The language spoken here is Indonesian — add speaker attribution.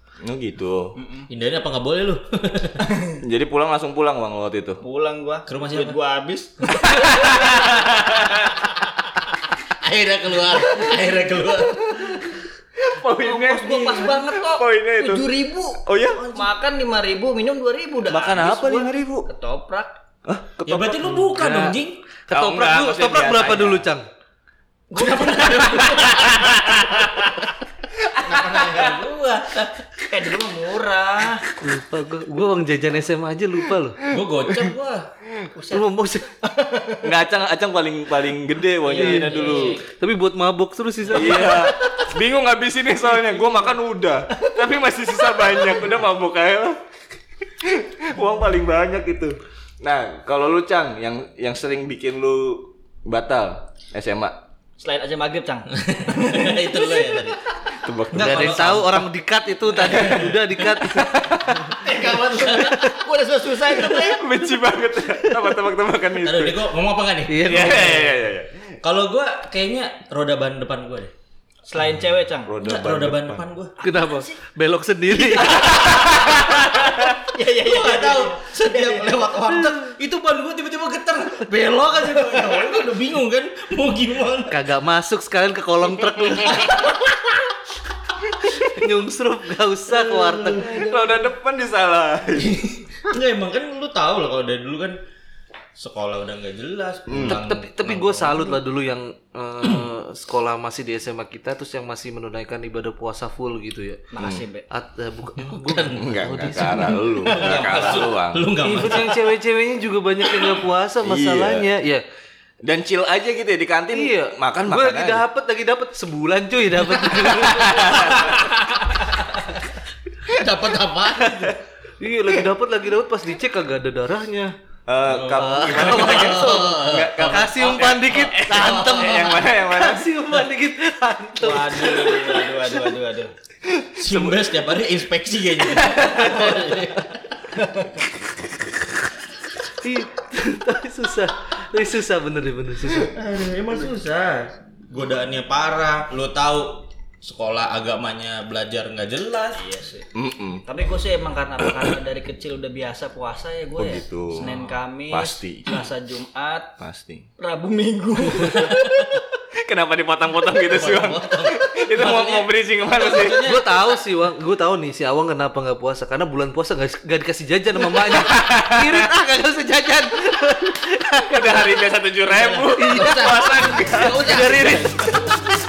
Speaker 1: Oh gitu.
Speaker 2: Hindarin apa nggak boleh lu?
Speaker 1: Jadi pulang langsung pulang bang lo waktu itu.
Speaker 3: Pulang gua.
Speaker 2: Ke rumah
Speaker 3: Duit
Speaker 2: siapa?
Speaker 3: gua habis.
Speaker 2: akhirnya keluar, akhirnya keluar.
Speaker 1: Oh, iya,
Speaker 3: Ongkos gua pas banget kok.
Speaker 1: Poinnya itu.
Speaker 3: 7.000.
Speaker 1: Oh iya?
Speaker 3: Makan 5.000, minum 2.000 udah.
Speaker 1: Makan
Speaker 3: habis
Speaker 1: apa
Speaker 3: gua.
Speaker 1: 5.000?
Speaker 3: Ketoprak.
Speaker 1: Hah?
Speaker 2: Ya berarti lu bukan dong, Jing.
Speaker 1: Oh,
Speaker 4: ketoprak
Speaker 1: enggak,
Speaker 4: dulu
Speaker 1: maksudnya
Speaker 4: ketoprak berapa
Speaker 1: biasanya.
Speaker 4: dulu cang
Speaker 2: Nggak pernah nyari gua.
Speaker 3: Eh dulu mah murah.
Speaker 4: lupa gue gue uang jajan SMA aja lupa loh
Speaker 2: Gua gocap gua.
Speaker 4: lu mau bos
Speaker 1: Nggak acang acang paling paling gede uang jajannya dulu.
Speaker 4: tapi buat mabok terus sih Sam.
Speaker 1: Iya. Bingung habisinnya soalnya. Gue makan udah, tapi masih sisa banyak. Udah mabuk aja lah. Uang paling banyak itu. Nah, kalau lu Cang yang yang sering bikin lu batal SMA.
Speaker 3: Selain aja maghrib cang.
Speaker 2: Itu lo ya tadi.
Speaker 1: Tebak
Speaker 4: Nggak ada yang tahu orang dikat itu tadi udah dikat
Speaker 2: Eh kawan. Gua udah susah itu ya.
Speaker 1: benci banget ya. Sama tebak-tebakan itu.
Speaker 2: Aduh, ini gua ngomong apa nggak nih?
Speaker 4: iya
Speaker 1: Iya, iya, iya, iya, iya.
Speaker 2: Kalau gua kayaknya roda ban depan gua deh.
Speaker 3: Selain cewek cang.
Speaker 1: Roda
Speaker 2: Nggak,
Speaker 1: ban
Speaker 2: roda ban
Speaker 1: depan.
Speaker 2: depan gua.
Speaker 4: kenapa belok sendiri
Speaker 2: Ya ya ya. Gak tahu. Setiap lewat warteg itu ban gua tiba-tiba geter. Belok aja gua. Ya, gua udah bingung kan mau gimana.
Speaker 4: kagak masuk sekalian ke kolong truk lu nyungsrup gak usah ke warteg
Speaker 1: Roda depan disalahin.
Speaker 2: Enggak emang kan lu tahu lah kalau dari dulu kan sekolah udah nggak jelas.
Speaker 1: Hmm.
Speaker 2: pulang-
Speaker 4: tapi tapi gue salut lah dulu yang eh, sekolah masih di SMA kita terus yang masih menunaikan ibadah puasa full gitu ya
Speaker 3: Makasih be.
Speaker 4: At, eh, bukan, gua-
Speaker 1: Enggak, enggak ke arah lu. Oh, Enggak ke arah lu, Bang.
Speaker 2: Lu nggak mau.
Speaker 4: Even yang cewek-ceweknya juga banyak yang gak puasa masalahnya. Ya.
Speaker 1: Dan chill aja gitu ya di kantin.
Speaker 4: Iya,
Speaker 1: Makan
Speaker 4: Gue
Speaker 1: makan
Speaker 4: lagi
Speaker 1: aja.
Speaker 4: dapet, lagi dapet sebulan cuy dapet.
Speaker 2: Dapat apa?
Speaker 4: iya, lagi dapet, lagi dapet pas dicek kagak ada darahnya.
Speaker 1: Eh, kap, gimana kita cancel? Enggak, kap-
Speaker 4: Kasih umpan dikit, tantem.
Speaker 1: Eh, yang mana yang mana?
Speaker 4: Kasih umpan dikit, tantem.
Speaker 3: Waduh, waduh, waduh, waduh, waduh.
Speaker 2: Simbas tiap hari inspeksi kayaknya.
Speaker 4: Ih, Tapi susah, tapi susah bener deh, bener susah.
Speaker 2: Aduh, emang susah. Godaannya parah. Lu tahu sekolah agamanya belajar nggak jelas.
Speaker 3: Iya sih.
Speaker 1: Mm-mm.
Speaker 3: Tapi gue sih emang karena karena dari kecil udah biasa puasa ya gue
Speaker 1: Oh,
Speaker 3: ya.
Speaker 1: gitu.
Speaker 3: Senin Kamis,
Speaker 1: Pasti.
Speaker 3: Selasa Jumat,
Speaker 1: Pasti.
Speaker 3: Rabu Minggu.
Speaker 1: Kenapa dipotong-potong gitu sih, Bang? Itu mau mau bridging kemana sih?
Speaker 4: Gue tahu sih, Wang. Gue tahu nih si Awang kenapa nggak puasa karena bulan puasa nggak nggak dikasih jajan sama emaknya. Irit ah kagak usah jajan.
Speaker 1: Iya. Ada hari biasa tujuh ribu. Puasa enggak?
Speaker 4: Udah irit.